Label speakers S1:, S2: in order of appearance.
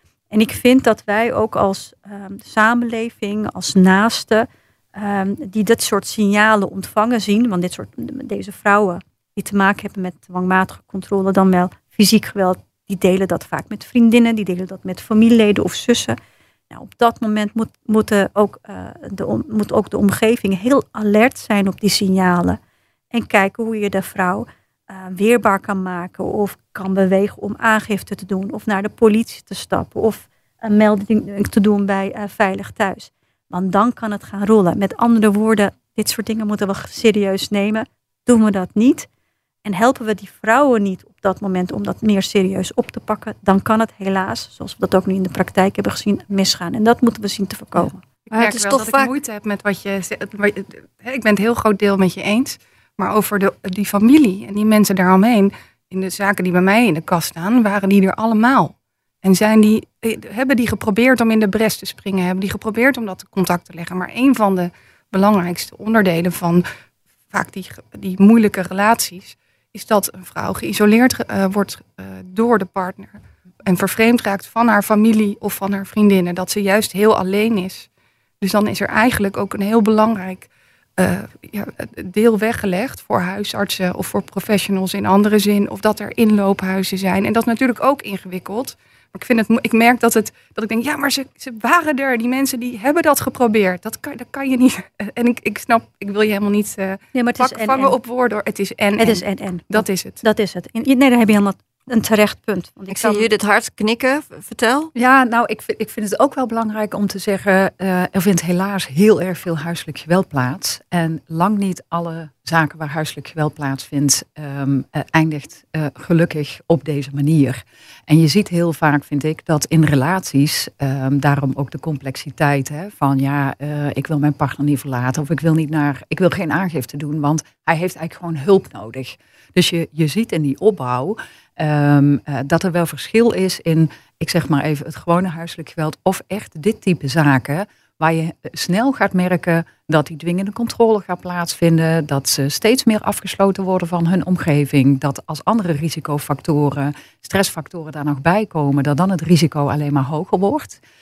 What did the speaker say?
S1: En ik vind dat wij ook als um, samenleving, als naasten, um, die dit soort signalen ontvangen zien, want dit soort, deze vrouwen die te maken hebben met dwangmatige controle, dan wel fysiek geweld, die delen dat vaak met vriendinnen, die delen dat met familieleden of zussen. Nou, op dat moment moet, moeten ook, uh, de, moet ook de omgeving heel alert zijn op die signalen. En kijken hoe je de vrouw uh, weerbaar kan maken of kan bewegen om aangifte te doen of naar de politie te stappen of een melding te doen bij uh, Veilig Thuis. Want dan kan het gaan rollen. Met andere woorden, dit soort dingen moeten we serieus nemen. Doen we dat niet en helpen we die vrouwen niet op dat moment om dat meer serieus op te pakken, dan kan het helaas, zoals we dat ook nu in de praktijk hebben gezien, misgaan. En dat moeten we zien te voorkomen.
S2: Ik merk het is wel toch dat vaak... ik moeite heb met wat je zegt. Ik ben het heel groot deel met je eens. Maar over de, die familie en die mensen daaromheen, in de zaken die bij mij in de kast staan, waren die er allemaal. En zijn die, eh, hebben die geprobeerd om in de bres te springen, hebben die geprobeerd om dat contact te leggen. Maar een van de belangrijkste onderdelen van vaak die, die moeilijke relaties, is dat een vrouw geïsoleerd uh, wordt uh, door de partner. En vervreemd raakt van haar familie of van haar vriendinnen. Dat ze juist heel alleen is. Dus dan is er eigenlijk ook een heel belangrijk ja, deel weggelegd voor huisartsen of voor professionals in andere zin. Of dat er inloophuizen zijn. En dat is natuurlijk ook ingewikkeld. Maar ik, vind het, ik merk dat, het, dat ik denk, ja, maar ze, ze waren er. Die mensen die hebben dat geprobeerd. Dat kan, dat kan je niet. En ik, ik snap, ik wil je helemaal niet uh, nee, maar het is vangen op woorden. Het is en,
S1: Het is en, en.
S2: Dat is het.
S1: Dat is het. Nee, daar heb je helemaal een terecht punt.
S3: Want ik, ik zie jullie dit hart knikken. Vertel.
S4: Ja, nou, ik vind, ik vind het ook wel belangrijk om te zeggen... Uh, er vindt helaas heel erg veel huiselijk geweld plaats. En lang niet alle zaken waar huiselijk geweld plaatsvindt... Um, uh, eindigt uh, gelukkig op deze manier. En je ziet heel vaak, vind ik, dat in relaties... Um, daarom ook de complexiteit hè, van... ja, ik wil mijn partner niet verlaten... of ik wil, niet naar, ik wil geen aangifte doen... want hij heeft eigenlijk gewoon hulp nodig... Dus je, je ziet in die opbouw um, uh, dat er wel verschil is in, ik zeg maar even, het gewone huiselijk geweld of echt dit type zaken. Waar je snel gaat merken dat die dwingende controle gaat plaatsvinden. Dat ze steeds meer afgesloten worden van hun omgeving. Dat als andere risicofactoren, stressfactoren daar nog bij komen, dat dan het risico alleen maar hoger wordt.